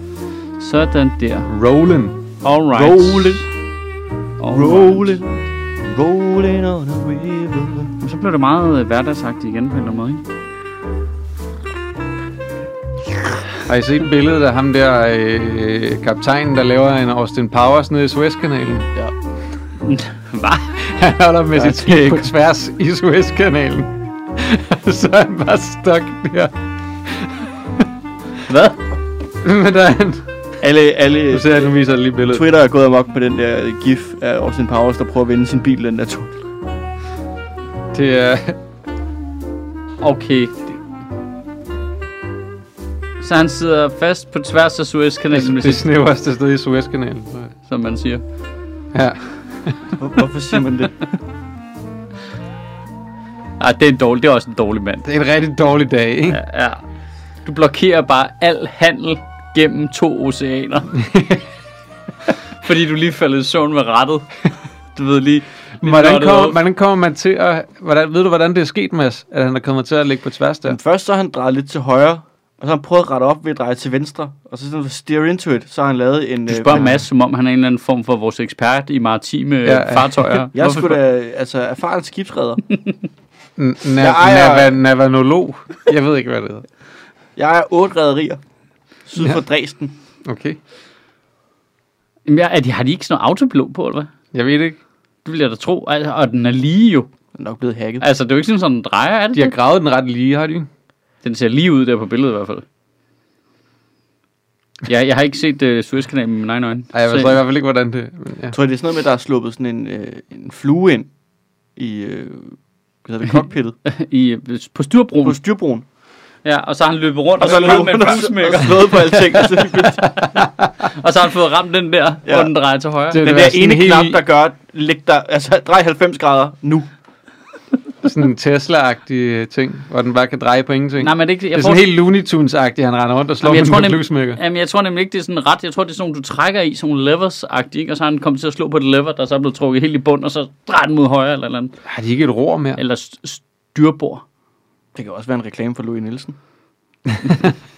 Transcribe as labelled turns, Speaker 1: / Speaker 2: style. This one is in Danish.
Speaker 1: Sådan der.
Speaker 2: Rolling.
Speaker 1: Alright.
Speaker 2: Rolle.
Speaker 1: Alright.
Speaker 2: Rolling. Rolling on a river.
Speaker 1: Så blev det meget øh, hverdagsagtigt igen på en eller anden måde, ikke?
Speaker 3: Har I set billedet af ham der, øh, øh, kaptajnen, der laver en Austin Powers nede i Suezkanalen?
Speaker 2: Ja.
Speaker 1: Hvad?
Speaker 3: Han holder med sit
Speaker 1: det er
Speaker 3: skib på tværs i Suezkanalen. så er han bare stok der.
Speaker 2: Hvad?
Speaker 3: Men der er han...
Speaker 2: Alle, alle
Speaker 3: Nu ser jeg, nu viser jeg lige billedet.
Speaker 2: Twitter er gået amok på den der gif af Austin Powers, der prøver at vinde sin bil den der tur.
Speaker 3: Det er...
Speaker 1: Okay. Så han sidder fast på tværs af Suezkanalen,
Speaker 3: Det,
Speaker 1: hvis
Speaker 3: det
Speaker 1: ikke-
Speaker 3: snæverste sted i Suezkanalen.
Speaker 1: som man siger.
Speaker 3: Ja.
Speaker 2: Hvor, hvorfor siger man det?
Speaker 1: Ah, det er, en dårlig, det er også en dårlig mand.
Speaker 3: Det er en rigtig dårlig dag, ikke? Ja.
Speaker 1: Ja. Du blokerer bare al handel gennem to oceaner. Fordi du lige faldet i søvn med rettet. Du ved lige... lige
Speaker 3: Hvordan,
Speaker 1: blottet
Speaker 3: kommer,
Speaker 1: op.
Speaker 3: hvordan kommer man til at... Hvordan, ved du, hvordan det er sket, Mads? At han er kommet til at ligge på tværs der?
Speaker 2: Men først så har han drejet lidt til højre, og så har han prøvet at rette op ved at dreje til venstre, og så sådan noget steer into it, så har han lavet en...
Speaker 1: Du
Speaker 2: øh,
Speaker 1: spørger Mads, som om han er en eller anden form for vores ekspert i maritime ja,
Speaker 3: ja.
Speaker 1: ja. fartøjer.
Speaker 2: Jeg er
Speaker 1: Hvorfor
Speaker 2: sgu da altså, erfaren skibsredder.
Speaker 3: N-
Speaker 2: Jeg
Speaker 3: nav-
Speaker 2: ejer-
Speaker 3: nav- navanolog? Jeg ved ikke, hvad det hedder.
Speaker 2: Jeg er otte rædderier, syd for Dresden.
Speaker 3: Okay.
Speaker 1: Jamen, er de, har de ikke sådan noget autoblå på, eller hvad?
Speaker 3: Jeg ved ikke.
Speaker 1: Det vil jeg da tro. Altså, og den er lige jo.
Speaker 2: Den er nok blevet hacket.
Speaker 1: Altså, det er jo ikke sådan, sådan den drejer, er det
Speaker 3: De har
Speaker 1: det?
Speaker 3: gravet den ret lige, har de?
Speaker 1: Den ser lige ud der på billedet i hvert fald. Ja, jeg har ikke set uh, Suezkanalen med mine egne øjne.
Speaker 3: Ej, jeg
Speaker 1: Så-
Speaker 3: forstår i hvert fald ikke, hvordan det... Men ja.
Speaker 2: Jeg tror, det er sådan noget med, at der er sluppet sådan en, øh, en flue ind i øh, hvad hedder det, cockpittet
Speaker 1: i, øh, på styrbroen.
Speaker 2: på styrbroen.
Speaker 1: Ja, og så har han løbet rundt
Speaker 2: Og så løb
Speaker 1: ramt med
Speaker 2: han
Speaker 1: en
Speaker 2: og, og
Speaker 1: fluesmækker.
Speaker 2: slået på alting. Og så begyndte-
Speaker 1: og så har han fået ramt den der, ja.
Speaker 2: Ja.
Speaker 1: hvor den drejer til højre.
Speaker 3: Det
Speaker 2: den
Speaker 3: vil være
Speaker 2: der
Speaker 3: sådan
Speaker 2: ene
Speaker 3: helt-
Speaker 2: knap, der gør, læg der, altså drej 90 grader nu.
Speaker 3: Sådan en Tesla-agtig øh, ting, hvor den bare kan dreje på ingenting.
Speaker 1: Nej, men det er ikke
Speaker 3: det
Speaker 1: jeg,
Speaker 3: er
Speaker 1: får,
Speaker 3: sådan helt Looney Tunes-agtigt, han render rundt og slår
Speaker 1: Jamen, jeg tror
Speaker 3: med en
Speaker 1: nem-
Speaker 3: bluesmækker.
Speaker 1: jamen, jeg tror nemlig ikke, det er sådan ret. Jeg tror, det er sådan, nogle, du trækker i, sådan nogle levers-agtigt, ikke? Og så har han kommet til at slå på et lever, der så er blevet trukket helt i bund, og så drejer den mod højre eller et eller andet.
Speaker 3: Har de ikke et ror mere?
Speaker 1: Eller st- styrbord.
Speaker 2: Det kan også være en reklame for Louis Nielsen.